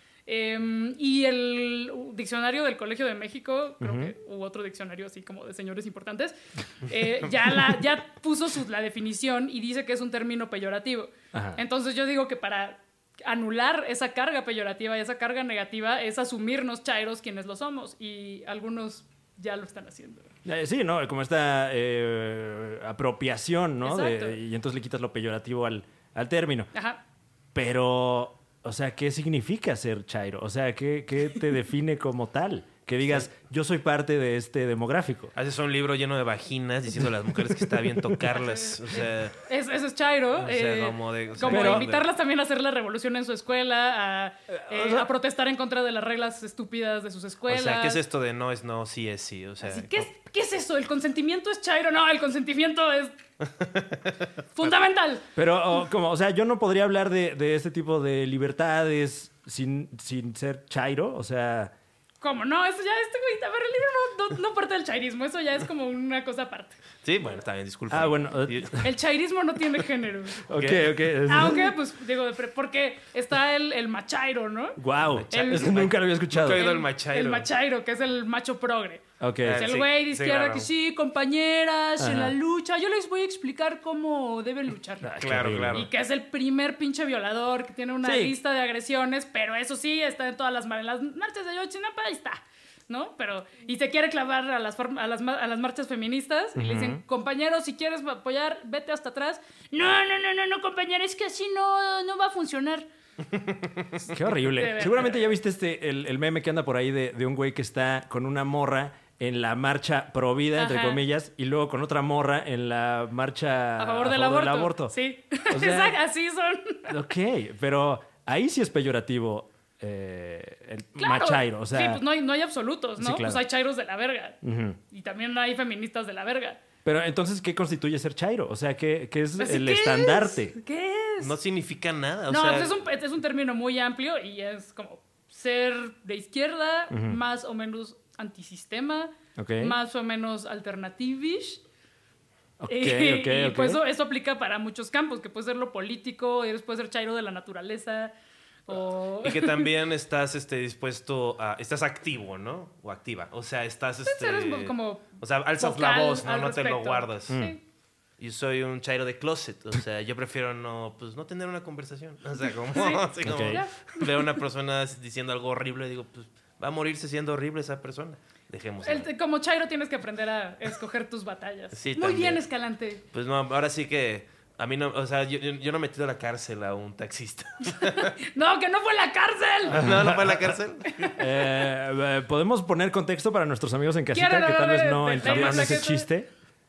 Eh, y el diccionario del Colegio de México, creo que u otro diccionario así como de señores importantes, eh, ya, la, ya puso su- la definición y dice que es un término peyorativo. Ajá. Entonces yo digo que para anular esa carga peyorativa y esa carga negativa es asumirnos chairos quienes lo somos y algunos ya lo están haciendo. Eh, sí, ¿no? Como esta eh, apropiación, ¿no? De- Exacto. y entonces le quitas lo peyorativo al, al término. Ajá. Pero, o sea, ¿qué significa ser chairo? O sea, ¿qué, qué te define como tal? Que digas, yo soy parte de este demográfico. Haces un libro lleno de vaginas diciendo a las mujeres que está bien tocarlas. O sea, Es, eso es Chairo. Ah, O sea, eh, como de- o sea, como pero- invitarlas también a hacer la revolución en su escuela, a, eh, o sea- a protestar en contra de las reglas estúpidas de sus o escuelas. sea, ¿qué es esto de no es no, sí es sí? O sea, Así, ¿qué, es, qué es eso? ¿El consentimiento es Chairo? No, el consentimiento es fundamental. Pero, o, como, o sea, yo no podría hablar de, de este tipo de libertades sin, sin ser chairo. O sea, ¿Cómo? No, eso ya, este güey, a ver, el libro no, no- no parte del chairismo, eso ya es como una cosa aparte. sí, bueno, también disculpa. Ah, bueno, eh, Y- El chairismo no tiene género. ok, ok. Aunque, pues, digo, de pre- porque está el, el machairo, ¿no? Wow, El- nunca lo había escuchado. Nunca he oído el machairo. El machairo, que es el macho progre. Ok. Es el sí, güey de sí, izquierda claro. que sí, compañeras, en Ajá. la lucha. Yo les voy a explicar cómo deben luchar. Ah, Claro, Y claro. que es el primer pinche violador que tiene una Sí. lista de agresiones, pero eso sí, está en todas las, mar- en las marchas de Yochinapa, ahí está. ¿No? Pero, y se quiere clavar a las, form- a las, ma- a las marchas feministas y le dicen, compañeros, si quieres apoyar, vete hasta atrás. No, no, no, no, no, compañero, es que así no, no va a funcionar. Qué horrible. Seguramente ya viste este, el, el meme que anda por ahí de, de un güey que está con una morra en la marcha pro vida, entre Ajá. comillas, y luego con otra morra en la marcha A favor, del, aborto. Sí. O sea- Exacto, así son. Ok, pero ahí sí es peyorativo eh, el Claro. machairo. O sea, sí, pues no hay, no hay absolutos, ¿no? Sí, claro. Pues hay chairos de la verga. Y también hay feministas de la verga. Pero entonces, ¿qué constituye ser chairo? O sea, ¿qué, qué es Pues, el ¿qué es? estandarte? ¿Qué es? No significa nada. O no, sea, pues es, un, es un término muy amplio y es como ser de izquierda, más o menos antisistema, Ok. más o menos alternativish. Ok, Y- ok, y ok. pues eso, eso aplica para muchos campos, que puede ser lo político, eres, puede ser chairo de la naturaleza, o... Y que también estás este, dispuesto a. Estás activo, ¿no? O activa. O sea, estás. Este, eres como o sea, alzas la vocal voz, ¿no? al No te lo respecto. guardas. Mm. Mm. Sí. Yo soy un chairo de closet. O sea, yo prefiero no, pues, no tener una conversación. O sea, como. así como Ok. Ya. Veo a una persona diciendo algo horrible y digo, pues va a morirse siendo horrible esa persona. Dejemos. El- como chairo tienes que aprender a escoger tus batallas. Sí, Muy también. bien, Escalante. Pues no, ahora sí que. A mí no. O sea, yo, yo- yo no he metido a la cárcel a un taxista. No, que no fue la cárcel. no, no fue a la cárcel. Eh, eh, ¿Podemos poner contexto para nuestros amigos en casita Quiero que tal hablar vez de- no de- de entendieron la ese maqueta. chiste?